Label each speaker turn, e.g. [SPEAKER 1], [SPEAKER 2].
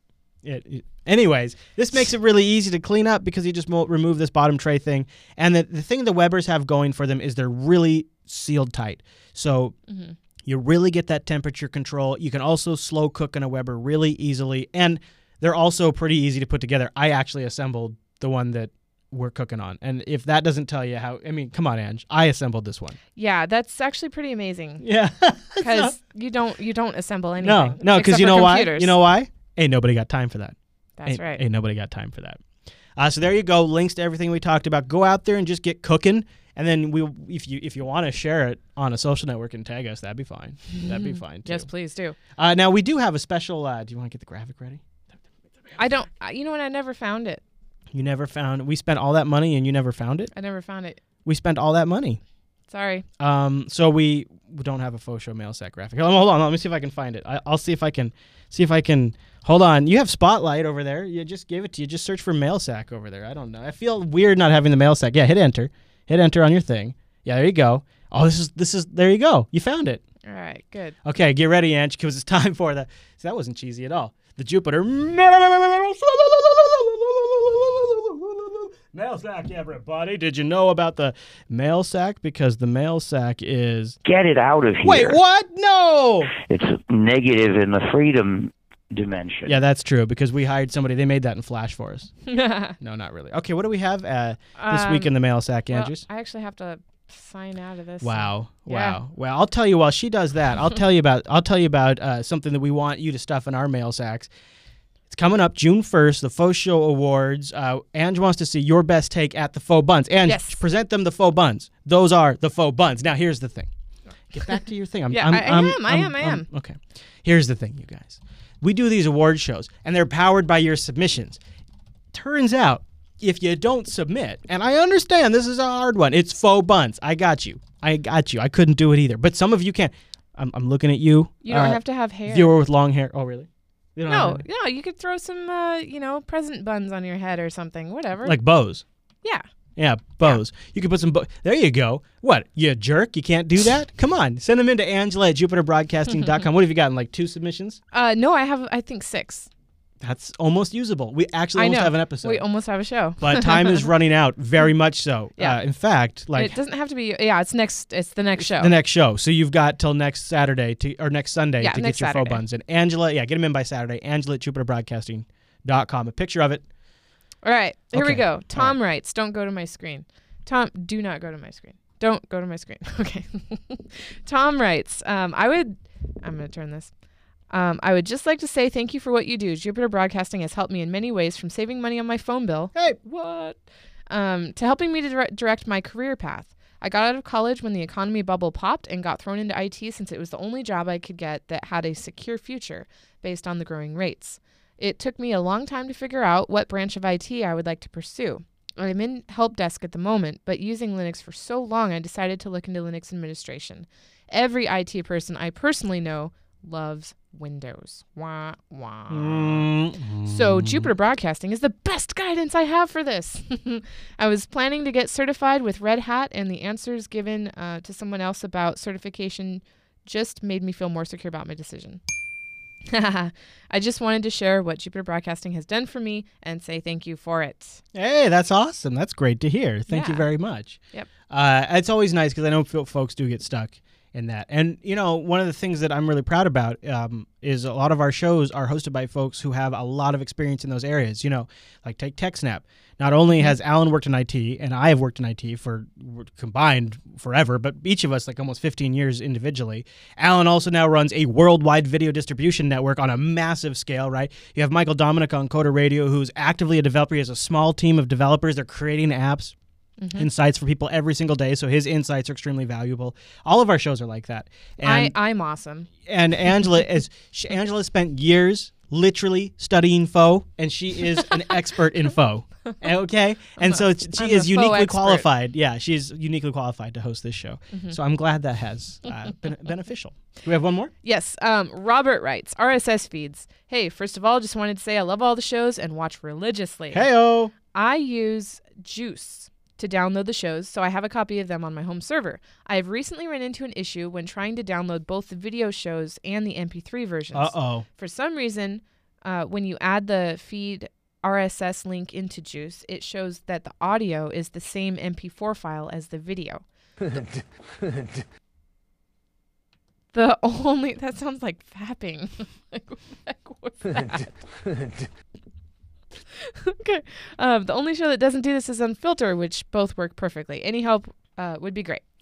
[SPEAKER 1] it, it. Anyways, this makes it really easy to clean up because you just mo- remove this bottom tray thing. And the the thing the Webers have going for them is they're really sealed tight. So
[SPEAKER 2] hmm
[SPEAKER 1] you really get that temperature control. You can also slow cook in a Weber really easily, and they're also pretty easy to put together. I actually assembled the one that we're cooking on, and if that doesn't tell you how, I mean, come on, Ange, I assembled this one.
[SPEAKER 2] Yeah, that's actually pretty amazing
[SPEAKER 1] Yeah,
[SPEAKER 2] because you don't you don't assemble anything.
[SPEAKER 1] no, no, because you know why? You know why? Ain't nobody got time for that.
[SPEAKER 2] That's
[SPEAKER 1] ain't,
[SPEAKER 2] right.
[SPEAKER 1] Ain't nobody got time for that. Uh, so there you go. Links to everything we talked about. Go out there and just get cooking. And then we, if you if you want to share it on a social network and tag us, that'd be fine. That'd be fine too.
[SPEAKER 2] Yes, please do.
[SPEAKER 1] Uh, now we do have a special. Uh, do you want to get the graphic ready?
[SPEAKER 2] I don't. You know what? I never found it.
[SPEAKER 1] You never found. We spent all that money and you never found it.
[SPEAKER 2] I never found it.
[SPEAKER 1] We spent all that money.
[SPEAKER 2] Sorry.
[SPEAKER 1] Um, so we, we don't have a faux show mail sack graphic. Hold on, let me see if I can find it. I, I'll see if I can see if I can. Hold on, you have Spotlight over there. You just give it to you. Just search for mail sack over there. I don't know. I feel weird not having the mail sack. Yeah, hit enter. Hit enter on your thing. Yeah, there you go. Oh, this is this is there you go. You found it.
[SPEAKER 2] All right. Good.
[SPEAKER 1] Okay, get ready, Ange, because it's time for the. See, that wasn't cheesy at all. The Jupiter mail sack, everybody. Did you know about the mail sack? Because the mail sack is.
[SPEAKER 3] Get it out of here.
[SPEAKER 1] Wait, what? No.
[SPEAKER 3] It's negative in the freedom dimension.
[SPEAKER 1] Yeah, that's true because we hired somebody. They made that in Flash for us. No, not really. Okay, what do we have uh, this week in the mail sack,
[SPEAKER 2] Um, well,
[SPEAKER 1] Andrews?
[SPEAKER 2] I actually have to sign out of this.
[SPEAKER 1] Wow,
[SPEAKER 2] Yeah.
[SPEAKER 1] wow. Well, I'll tell you while she does that. I'll tell you about. I'll tell you about uh, something that we want you to stuff in our mail sacks. It's coming up June first, the Faux Show Awards. Uh, Ange wants to see your best take at the faux buns. Ange,
[SPEAKER 2] Yes.
[SPEAKER 1] present them the faux buns. Those are the faux buns. Now, here's the thing. Get back to your thing. I'm,
[SPEAKER 2] Yeah,
[SPEAKER 1] I'm,
[SPEAKER 2] I- I
[SPEAKER 1] I'm-
[SPEAKER 2] am, I am, I am.
[SPEAKER 1] Okay. Here's the thing, you guys. We do these award shows, and they're powered by your submissions. Turns out, if you don't submit, and I understand this is a hard one, it's faux buns. I got you. I got you. I couldn't do it either. But some of you can. I'm, I'm looking at you.
[SPEAKER 2] You don't
[SPEAKER 1] uh,
[SPEAKER 2] have to have hair.
[SPEAKER 1] Viewer with long hair. Oh, really?
[SPEAKER 2] No,
[SPEAKER 1] any-
[SPEAKER 2] no. You could throw some, uh, you know, present buns on your head or something. Whatever.
[SPEAKER 1] Like bows.
[SPEAKER 2] yeah.
[SPEAKER 1] Yeah, bows. You could put some. Bo- there you go. What? You jerk? You can't do that? Come on, send them in to Angela at JupiterBroadcasting.com. what have you gotten? Like two submissions?
[SPEAKER 2] Uh, no, I have. I think six.
[SPEAKER 1] That's almost usable. We actually almost have an episode.
[SPEAKER 2] We almost have a show.
[SPEAKER 1] but time is running out, very much so.
[SPEAKER 2] Yeah.
[SPEAKER 1] Uh, in fact, like
[SPEAKER 2] it doesn't have to be. Yeah, it's next. It's the next show.
[SPEAKER 1] the next show. So you've got till next Saturday to or next Sunday
[SPEAKER 2] Yeah,
[SPEAKER 1] to
[SPEAKER 2] next
[SPEAKER 1] get your
[SPEAKER 2] Saturday.
[SPEAKER 1] faux buns. And Angela, yeah, get them in by Saturday. Angela at JupiterBroadcasting.com. A picture of it.
[SPEAKER 2] All right, here we go. Tom writes, "Don't go to my screen." Tom, do not go to my screen. Don't go to my screen. Okay. Tom writes, um, "I would." I'm going to turn this. Um, I would just like to say thank you for what you do. Jupiter Broadcasting has helped me in many ways, from saving money on my phone bill.
[SPEAKER 1] Hey,
[SPEAKER 2] What? Um, to helping me to dire- direct my career path. I got out of college when the economy bubble popped and got thrown into IT since it was the only job I could get that had a secure future based on the growing rates. It took me a long time to figure out what branch of IT I would like to pursue. I'm in help desk at the moment, but using Linux for so long, I decided to look into Linux administration. Every IT person I personally know loves Windows. Wah wah.
[SPEAKER 1] Mm.
[SPEAKER 2] So, Jupiter Broadcasting is the best guidance I have for this. I was planning to get certified with Red Hat, and the answers given uh, to someone else about certification just made me feel more secure about my decision. I just wanted to share what Jupiter Broadcasting has done for me and say thank you for it.
[SPEAKER 1] Hey, that's awesome. That's great to hear. Thank you very much.
[SPEAKER 2] Yep.
[SPEAKER 1] Uh, it's always nice because I know folks do get stuck in that. And, you know, one of the things that I'm really proud about um, is a lot of our shows are hosted by folks who have a lot of experience in those areas. You know, like take TechSnap. Not only has Allan worked in IT and I have worked in IT for combined forever, but each of us like almost 15 years individually. Allan also now runs a worldwide video distribution network on a massive scale, right? You have Michael Dominick on Coder Radio, who's actively a developer. He has a small team of developers. They're creating apps insights for people every single day. So his insights are extremely valuable. All of our shows are like that.
[SPEAKER 2] I,
[SPEAKER 1] And
[SPEAKER 2] I'm awesome.
[SPEAKER 1] and Angela is she, Angela spent years literally studying faux, and she is an expert in faux. Okay, and so she
[SPEAKER 2] I'm
[SPEAKER 1] is uniquely qualified. Yeah, she's uniquely qualified to host this show.
[SPEAKER 2] Mm-hmm.
[SPEAKER 1] So I'm glad that has uh, been beneficial. Do we have one more?
[SPEAKER 2] Yes, um, Robert writes RSS feeds. Hey, first of all, just wanted to say I love all the shows and watch religiously.
[SPEAKER 1] Heyo.
[SPEAKER 2] I use Juice to download the shows, so I have a copy of them on my home server. I have recently run into an issue when trying to download both the video shows and the MP3 versions.
[SPEAKER 1] Uh oh.
[SPEAKER 2] For some reason, uh, when you add the feed RSS link into Juice, it shows that the audio is the same MP4 file as the video. the only that sounds like fapping. like, what the heck was that? okay. Um, the only show that doesn't do this is Unfilter, which both work perfectly. Any help uh, would be great.